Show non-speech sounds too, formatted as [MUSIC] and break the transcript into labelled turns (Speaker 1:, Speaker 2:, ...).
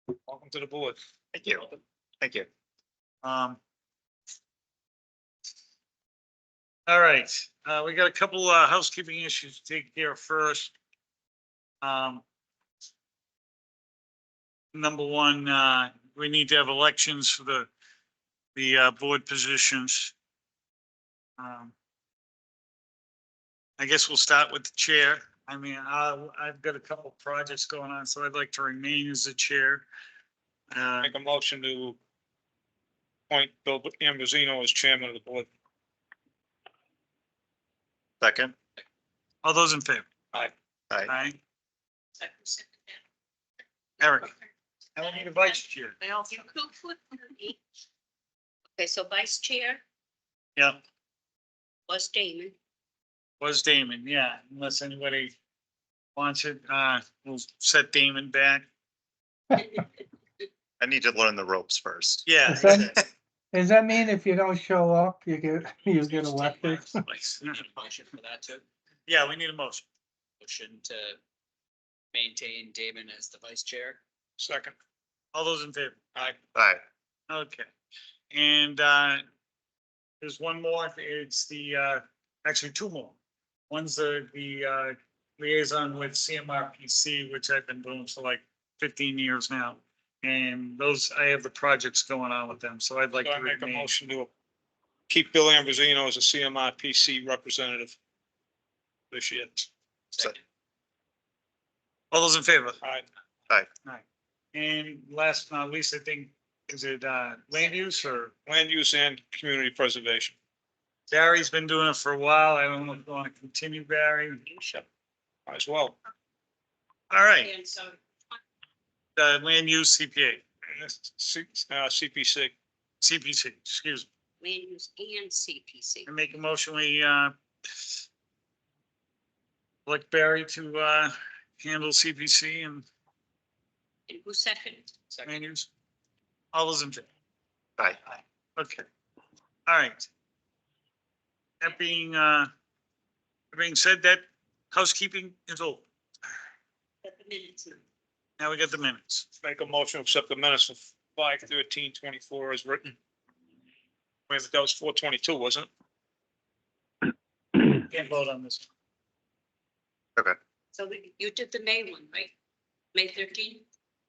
Speaker 1: Welcome to the board.
Speaker 2: Thank you. Thank you.
Speaker 1: Um. All right, uh, we got a couple, uh, housekeeping issues to take care of first. Um. Number one, uh, we need to have elections for the, the, uh, board positions. Um. I guess we'll start with the chair. I mean, I, I've got a couple projects going on, so I'd like to remain as the chair. Uh,
Speaker 3: Make a motion to appoint Bill Ambrosino as chairman of the board.
Speaker 2: Second,
Speaker 1: all those in favor?
Speaker 2: aye.
Speaker 1: Aye. Eric. I will need a vice chair.
Speaker 4: I also. Okay, so vice chair
Speaker 1: Yeah,
Speaker 4: was Damon.
Speaker 1: was Damon, yeah, unless anybody wants it, uh, we'll set Damon back.
Speaker 2: I need to learn the ropes first.
Speaker 1: Yeah.
Speaker 5: Does that, does that mean if you don't show up, you get, [LAUGHS] you get
Speaker 6: [LAUGHS]
Speaker 5: elected?
Speaker 6: Motion for that too,
Speaker 1: [LAUGHS] Yeah, we need a motion.
Speaker 6: motion to maintain Damon as the vice chair.
Speaker 3: Second,
Speaker 1: All those in favor?
Speaker 3: aye.
Speaker 2: Aye,
Speaker 1: Okay. And, uh, there's one more, it's the, uh, actually two more. One's the, the, uh, liaison with CMRPC, which I've been doing for like fifteen years now. And those, I have the projects going on with them, so I'd like
Speaker 3: So I
Speaker 1: to
Speaker 3: make a
Speaker 1: remain.
Speaker 3: motion to keep Bill Ambrosino as a CMRPC representative this year.
Speaker 6: Second.
Speaker 1: All those in favor?
Speaker 3: Aye.
Speaker 1: And last but not least, I think, is it, uh, land use or
Speaker 3: Land use and community preservation.
Speaker 1: Barry's been doing it for a while. I don't know if you want to continue, Barry.
Speaker 3: Might As well.
Speaker 1: All right,
Speaker 4: And so
Speaker 1: uh, land use CPA,
Speaker 3: C- uh, CPC,
Speaker 1: CPC, excuse me.
Speaker 4: land use and CPC.
Speaker 1: I make a motion, we, uh, elect Barry to, uh, handle CPC and
Speaker 4: And who seconded?
Speaker 1: land use. All those in favor?
Speaker 2: aye.
Speaker 1: Okay, all right. That being, uh, that being said, that housekeeping is over.
Speaker 4: Got the minutes. now.
Speaker 1: Now we got the minutes.
Speaker 3: make a motion to accept the minutes of five thirteen twenty-four as written. Wait, that was four twenty-two, wasn't it?
Speaker 1: Can't vote on this.
Speaker 4: So we- you did the May one, right? May thirteen?